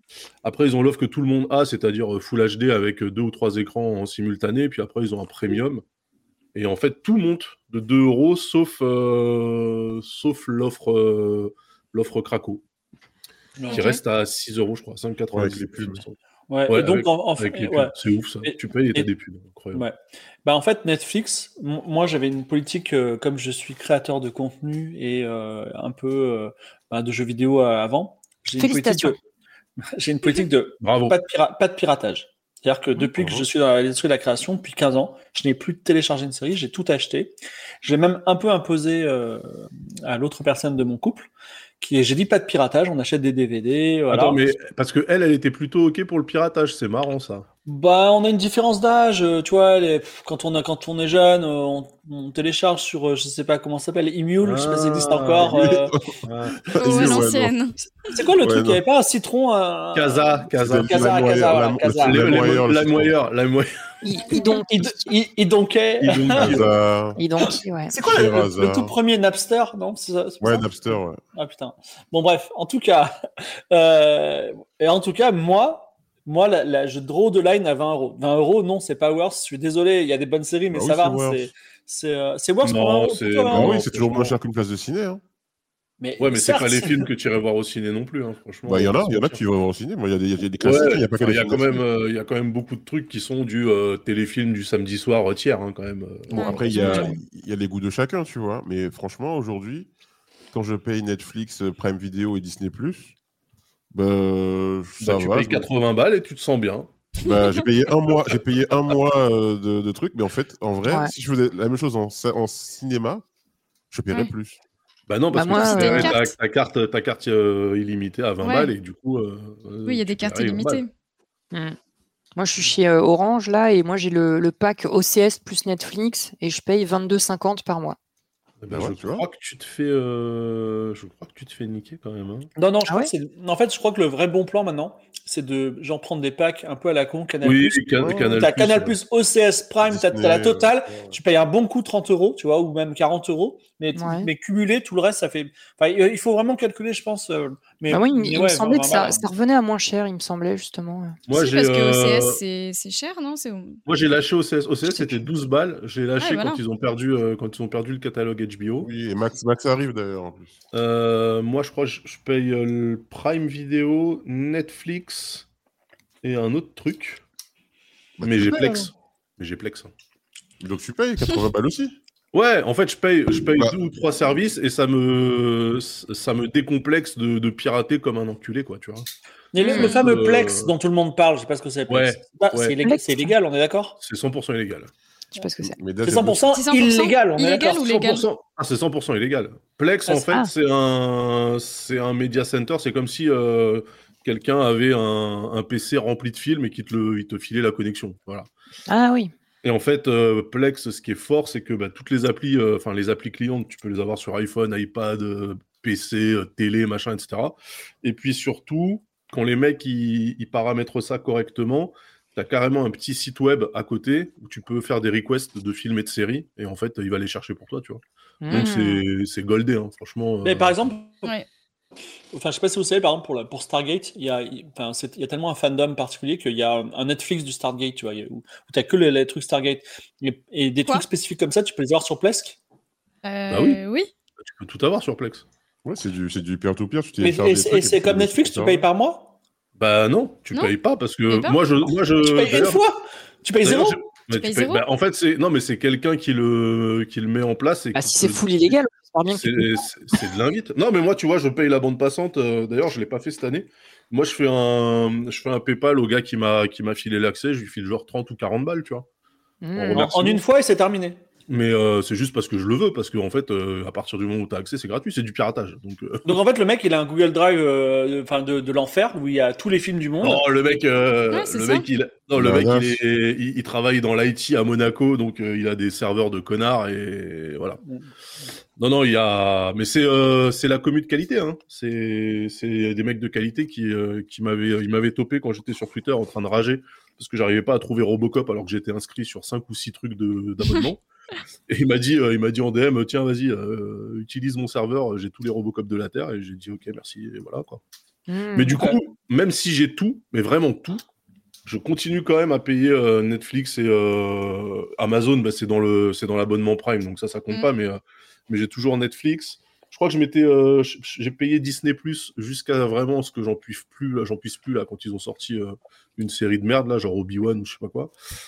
Après, ils ont l'offre que tout le monde a, c'est-à-dire euh, Full HD avec euh, deux ou trois écrans en simultané. Puis après, ils ont un premium. Et en fait, tout monte de 2 euros, sauf, euh, sauf l'offre, euh, l'offre Craco, que- qui reste à 6 euros, je crois, 5,90. Avec les pubs. Ouais, Ouais, et donc, avec- en, en fait, Avec les pubs, ouais. c'est ouf ça. Et- tu payes et t'as et- des pubs. Incroyable. Ouais. Bah, en fait, Netflix, m- moi j'avais une politique, euh, comme je suis créateur de contenu et euh, un peu euh, bah, de jeux vidéo euh, avant, j'ai une politique Félicitations. de, j'ai une politique de Bravo. pas de, pira- pas de piratage. C'est-à-dire que depuis que bravo. je suis dans l'industrie de la création, depuis 15 ans, je n'ai plus téléchargé une série, j'ai tout acheté. Je l'ai même un peu imposé euh, à l'autre personne de mon couple, qui est, j'ai dit pas de piratage, on achète des DVD. Voilà. Attends, mais parce que elle, elle était plutôt ok pour le piratage, c'est marrant ça. Bah, on a une différence d'âge, euh, tu vois. les- pff, quand on a, quand on est jeune, euh, on, on télécharge sur, euh, je sais pas comment ça s'appelle, Emule, je sais pas si ça existe Ah, encore. Emule. euh, Oh, ouais, à non. l'ancienne. c'est quoi le Ouais, truc? Il y non. avait pas un citron, euh, un- Casa, Casa. C'était Casa, Lime Wire, Casa, voilà, Lime- Casa. le- Les- le les- Lime Wire, le La citron. moyeur, la moyeur. Il, il donc, Il, il, il donkait. Ils ont- Casa. il donc, ouais. C'est quoi le, le- Shiraza. le tout premier Napster, non? C'est ça- c'est Ouais, ça Napster, ouais. Ah putain. Bon bref, en tout cas, euh, et en tout cas, moi, moi, la, la- je draw de line à 20 euros. 20 euros, non, c'est pas worse. Je suis désolé, il y a des bonnes séries, mais Bah ça oui, c'est va. hein, worse. c'est- C'est euh, c'est worse Non, pour 20 euros, c'est- plutôt, Ah hein. non, oui, c'est toujours franchement. moins cher qu'une place de ciné. Hein. Mais, Ouais, mais c'est pas certes, les films que tu irais voir au ciné non plus, hein, franchement. Bah, il y en a, il y en a qui vont au ciné. Moi, il y a des- il y, a des classiques, Ouais, hein, il enfin, n'y a pas que des quand films même, euh, il y a quand même beaucoup de trucs qui sont du euh, téléfilm du samedi soir euh, tiers, hein, quand même. euh. Bon, Ouais, après, il y, a, effectivement. il y a les goûts de chacun, tu vois. Mais franchement, aujourd'hui, quand je paye Netflix, euh, Prime Video et Disney, bah, ça Bah, tu va. payes je- 80 balles et tu te sens bien. bah, j'ai payé un mois, j'ai payé un mois euh, de, de trucs, mais en fait, en vrai, Ouais. si je faisais la même chose en, cin- en cinéma, je paierais Mm. Ouais. plus. Bah non, parce Bah, moi, que tu euh, t'arrêtes avec ta carte, ta carte euh, illimitée à 20 Ouais. balles et du coup. euh, Oui, il y a tu des cartes paierais 20 balles. illimitées. Moi, je suis chez euh, Orange là et moi j'ai le, le pack OCS plus Netflix et je paye 22,50 par mois. Eh ben, Bah ouais, je tu vois. crois que tu te fais, euh, je crois que tu te fais niquer quand même. hein. Non, non, je Ah crois ouais que c'est- En fait, je crois que le vrai bon plan maintenant, c'est de genre prendre des packs un peu à la con, Canal+. Oui, Can- ouais. Canal+. T'as Canal+, OCS Prime, t'as t'as la Disney, euh, totale. ouais. tu payes un bon coup 30 euros, tu vois, ou même 40 euros, mais, Ouais. mais cumulé, tout le reste, ça fait. Enfin, il il faut vraiment calculer, je pense. euh, Mais, Bah oui, il, mais il me ouais, semblait que ça, hein. vraiment, ça revenait à moins cher, il me semblait justement. Moi Si, j'ai, parce que euh, OCS, c'est- c'est cher, non C'est moi j'ai lâché OCS. Je sais OCS c'était 12 balles. J'ai lâché Ouais, voilà. quand ils ont perdu, euh, quand ils ont perdu le catalogue HBO. Oui, et Max, Max arrive d'ailleurs en plus. Euh, moi je crois que je je paye euh, le Prime Video, Netflix et un autre truc. Bah, mais tu j'ai payes, Plex. Mais j'ai Plex. hein. Donc tu payes 80 balles aussi. Ouais, en fait, je paye, je paye Bah. deux ou trois services et ça me, ça me décomplexe de, de pirater comme un enculé, quoi, tu vois. Il y a le, le Mm. fameux Euh, Plex dont tout le monde parle, je sais pas ce que c'est. Plex. Ouais, C'est pas- ouais. c'est illég- Plex. c'est illégal, on est d'accord C'est 100% illégal. Je sais pas ce que c'est. Mais là, C'est j'ai beaucoup- 100%, C'est 100% illégal, on est illégal d'accord. ou légal 100%. Ah, c'est 100% illégal. Plex, Ah, en c'est- fait, ah. c'est un, c'est un media center. C'est comme si euh, quelqu'un avait un, un PC rempli de films et qu'il te, le- il te filait la connexion. Voilà. Ah oui. Et en fait, euh, Plex, ce qui est fort, c'est que bah, toutes les applis, euh, enfin les applis clientes, tu peux les avoir sur iPhone, iPad, euh, PC, euh, télé, machin, etc. Et puis surtout, quand les mecs ils, ils paramètrent ça correctement, tu as carrément un petit site web à côté où tu peux faire des requests de films et de séries. Et en fait, il va les chercher pour toi, tu vois. Donc Hmm. c'est- c'est goldé, hein, franchement. euh, Mais par exemple, Ouais. Enfin, je sais pas si vous savez, par exemple, pour, la- pour Stargate, il y a, il- enfin, c'est- il y a tellement un fandom particulier qu'il y a un Netflix du Stargate, tu vois, il y a- où, où t'as que les, les trucs Stargate. Et, et des Quoi trucs spécifiques comme ça, tu peux les avoir sur Plesk. Euh, Bah oui. oui. Tu peux tout avoir sur Plex. Ouais, c'est du, c'est du pire tout pire. Tu Mais, télécharges et des c'est- trucs et c'est puis comme Netflix, tu télécharges. payes par mois Bah non, tu Non. payes pas parce Tu payes que pas moi je, moi je. Tu payes une Euh, d'ailleurs- fois Tu payes d'ailleurs, zéro j'ai- mais payes tu payes- zéro bah, en fait, c'est non, mais c'est quelqu'un qui le qui le met en place. Et Bah, qui si te c'est le full dit. illégal, on pense bien que C'est c'est- c'est de l'invite. Non, mais moi, tu vois, je paye la bande passante. euh, D'ailleurs, je l'ai pas fait cette année. Moi, je fais un, je fais un PayPal au gars qui m'a qui m'a filé l'accès. Je lui file genre 30 ou 40 balles, tu vois. Hmm. En- En une fois et c'est terminé. Mais euh, c'est juste parce que je le veux, parce qu'en fait, euh, à partir du moment où tu as accès, c'est gratuit, c'est du piratage. Donc, euh, Donc en fait, le mec, il a un Google Drive euh, enfin, de, de l'enfer où il y a tous les films du monde. non, le mec, euh, Ouais, c'est le ça. mec, il, non, le Bah, mec, il, vache. est- il- il travaille dans l'IT à Monaco, donc euh, il a des serveurs de connards et voilà. Ouais. Non, non, il y a, mais c'est euh, c'est la commu de qualité, hein. C'est c'est des mecs de qualité qui euh, qui m'avaient ils m'avaient topé quand j'étais sur Twitter en train de rager parce que j'arrivais pas à trouver Robocop alors que j'étais inscrit sur cinq ou six trucs de- d'abonnement. Et il m'a dit, euh, il m'a dit en DM, tiens, vas-y, euh, utilise mon serveur, j'ai tous les Robocop de la Terre. Et j'ai dit, ok, merci, et voilà quoi. Hmm. Mais du Ouais. coup, même si j'ai tout, mais vraiment tout, je continue quand même à payer euh, Netflix et euh, Amazon. Bah, c'est dans le, c'est dans l'abonnement Prime, donc ça, ça compte Hmm. Mm. pas. Mais, euh, mais j'ai toujours Netflix. Je crois que je m'étais, euh, j- j'ai payé Disney Plus jusqu'à vraiment ce que j'en puisse plus, là, j'en puisse plus là quand ils ont sorti euh, une série de merde là, genre Obi Wan ou je sais pas quoi.